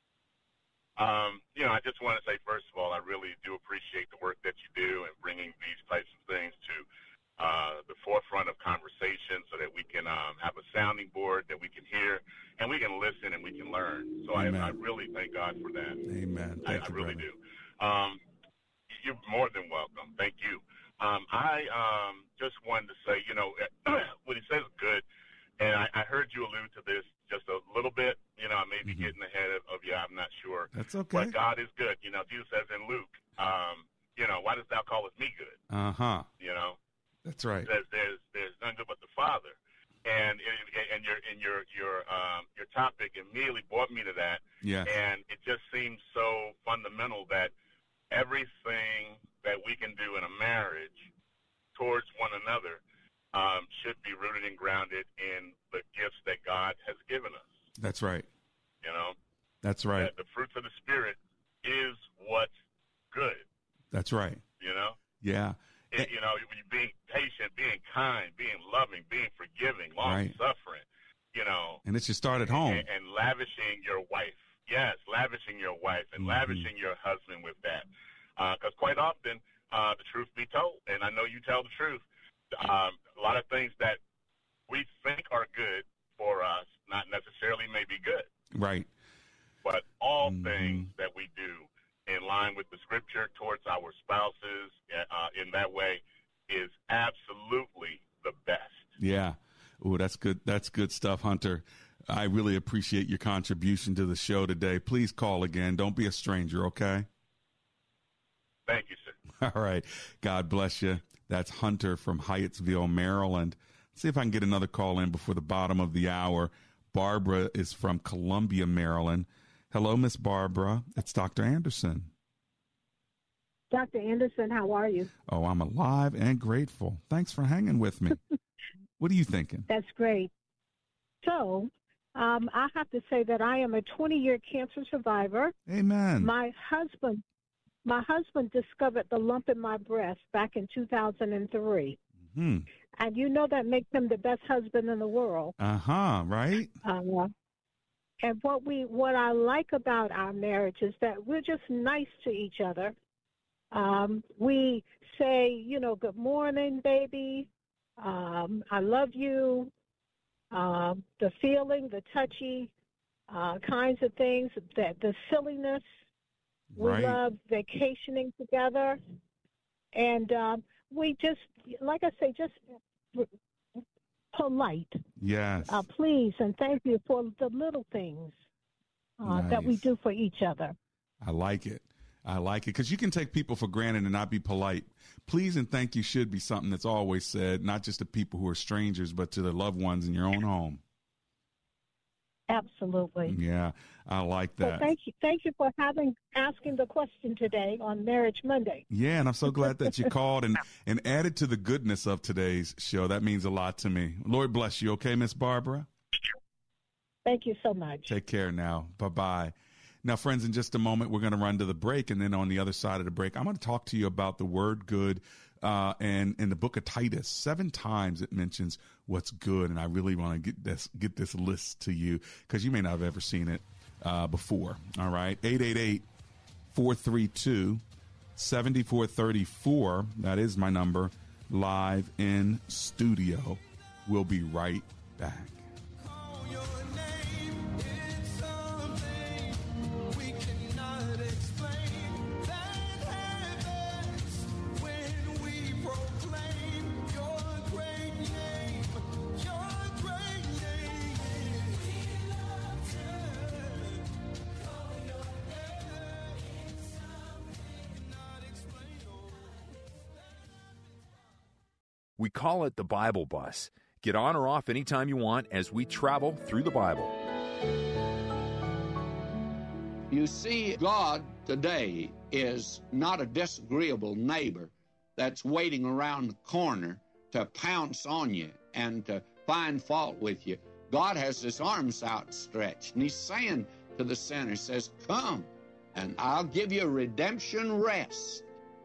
Um, you know, I just want to say, first of all, I really do appreciate the work that you do and bringing these types of things to uh, the forefront of conversation so that we can um, have a sounding board that we can hear and we can listen and we can learn. So I, I, really thank God for that. Amen. Thank I, I, really brother. do. Um, you're more than welcome. Thank you. Um, I um, just wanted to say, you know, what he says is good, and I, I heard you allude to this just a little bit. You know, I may be mm-hmm. getting ahead of, of you. I'm not sure. That's okay. But God is good. You know, Jesus says in Luke, um, you know, why dost thou callest me good? Uh huh. You know, that's right. There's there's there's none good but the Father. And and your and your your um, your topic immediately brought me to that. Yeah. And it just seems so fundamental that everything that we can do in a marriage towards one another um, should be rooted and grounded in the gifts that God has given us. That's right. You know, that's right. the fruits of the Spirit is what's good. That's right. You know? Yeah. It, you know, being patient, being kind, being loving, being forgiving, long right. suffering, you know. And it should start at home. And, and lavishing your wife. Yes, lavishing your wife and mm-hmm. lavishing your husband with that. Because uh, quite often, uh, the truth be told, and I know you tell the truth, um, a lot of things that we think are good for us, not necessarily may be good. Right. But all mm-hmm. things that we do in line with the scripture towards our spouses uh, in that way is absolutely the best. Yeah. Oh, that's good. That's good stuff, Hunter. I really appreciate your contribution to the show today. Please call again. Don't be a stranger, okay? Thank you, sir. All right. God bless you. That's Hunter from Hyattsville, Maryland. see if I can get another call in before the bottom of the hour. Barbara is from Columbia, Maryland. Hello, Miss Barbara. It's Dr. Anderson. Dr. Anderson, how are you? Oh, I'm alive and grateful. Thanks for hanging with me. what are you thinking? That's great. So, um, I have to say that I am a 20 year cancer survivor. Amen. My husband my husband discovered the lump in my breast back in 2003. Hmm. And you know that makes him the best husband in the world. Uh-huh, right? Uh, and what we what I like about our marriage is that we're just nice to each other. Um, we say, you know, good morning, baby. Um, I love you. Um, the feeling, the touchy uh, kinds of things, that the silliness, we right. love vacationing together, and um, we just, like I say, just polite. Yes. Uh, please and thank you for the little things uh, nice. that we do for each other. I like it. I like it because you can take people for granted and not be polite. Please and thank you should be something that's always said, not just to people who are strangers, but to the loved ones in your own home. Absolutely. Yeah, I like that. So thank you, thank you for having asking the question today on Marriage Monday. Yeah, and I'm so glad that you called and and added to the goodness of today's show. That means a lot to me. Lord bless you. Okay, Miss Barbara. Thank you so much. Take care now. Bye bye. Now, friends, in just a moment, we're going to run to the break. And then on the other side of the break, I'm going to talk to you about the word good. Uh, and in the book of Titus, seven times it mentions what's good. And I really want to get this, get this list to you because you may not have ever seen it uh, before. All right. 888 432 7434. That is my number live in studio. We'll be right back. Call it the Bible Bus. Get on or off anytime you want as we travel through the Bible. You see, God today is not a disagreeable neighbor that's waiting around the corner to pounce on you and to find fault with you. God has his arms outstretched, and he's saying to the sinner, he says, Come, and I'll give you redemption rest.